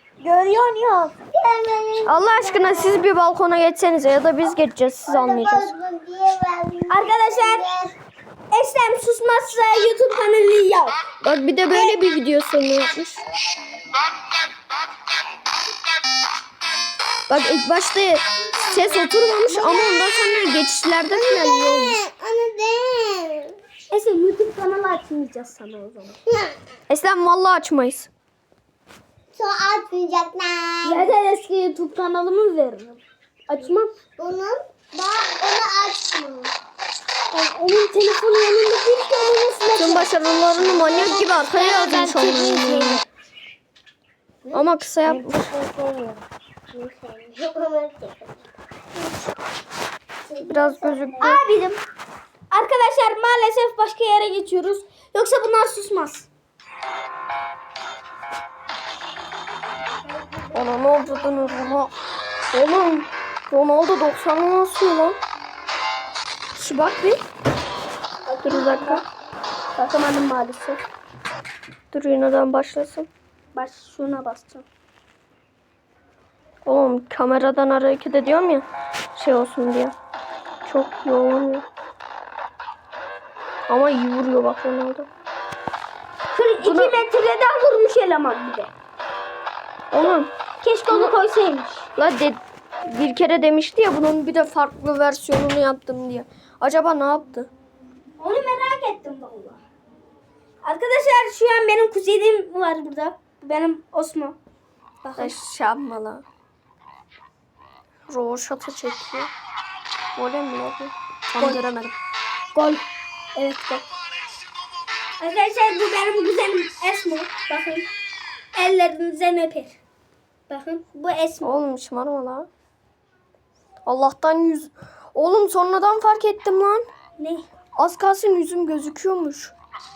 Ya. Gelmemiştim Allah aşkına siz bir balkona geçsenize ya da biz geçeceğiz siz verdim. Arkadaşlar Eslem susmazsa YouTube kanalı yap. Bak bir de böyle bir video sonu yapmış. Bak ilk başta ses oturmamış ama ondan sonra geçişlerde falan iyi olmuş. Eslem YouTube kanalı açmayacağız sana o zaman. Eslem vallahi açmayız. Su atmayacaklar. Zaten eski YouTube kanalımı veririm. Açmam. Bunun daha onu açma. Yani onun telefonu yanında bir tane Tüm başarılarını manyak gibi arkaya yazmış onun. Ama kısa yapmış. Biraz gözüktü. Abicim. Arkadaşlar maalesef başka yere geçiyoruz. Yoksa bunlar susmaz. Ona ne oldu lan Roma? Oğlum Ronaldo 90'ı nasıl lan? Şu bak bir. Dur bir dakika. Bakamadım maalesef. Dur yeniden başlasın. Baş şuna basacağım. Oğlum kameradan hareket ediyorum ya. Şey olsun diye. Çok iyi olmuyor. Ama iyi vuruyor bak Ronaldo. 42 Bunu- metreden vurmuş eleman bir de. Oğlum Keşke onu koysaymış. la de, bir kere demişti ya bunun bir de farklı versiyonunu yaptım diye. Acaba ne yaptı? Onu merak ettim bak. Arkadaşlar şu an benim kuzenim var burada. Benim Osman. Bakın. Ay yapma lan. Roşata çekiyor. Voley mi bu? Tam Gol. göremedim. Gol. Evet gol. Arkadaşlar bu benim kuzenim Esma. Bakın. Ellerinizden öper. Bakın bu Esma. Oğlum şımarma lan. Allah'tan yüz... Oğlum sonradan fark ettim lan. Ne? Az kalsın yüzüm gözüküyormuş.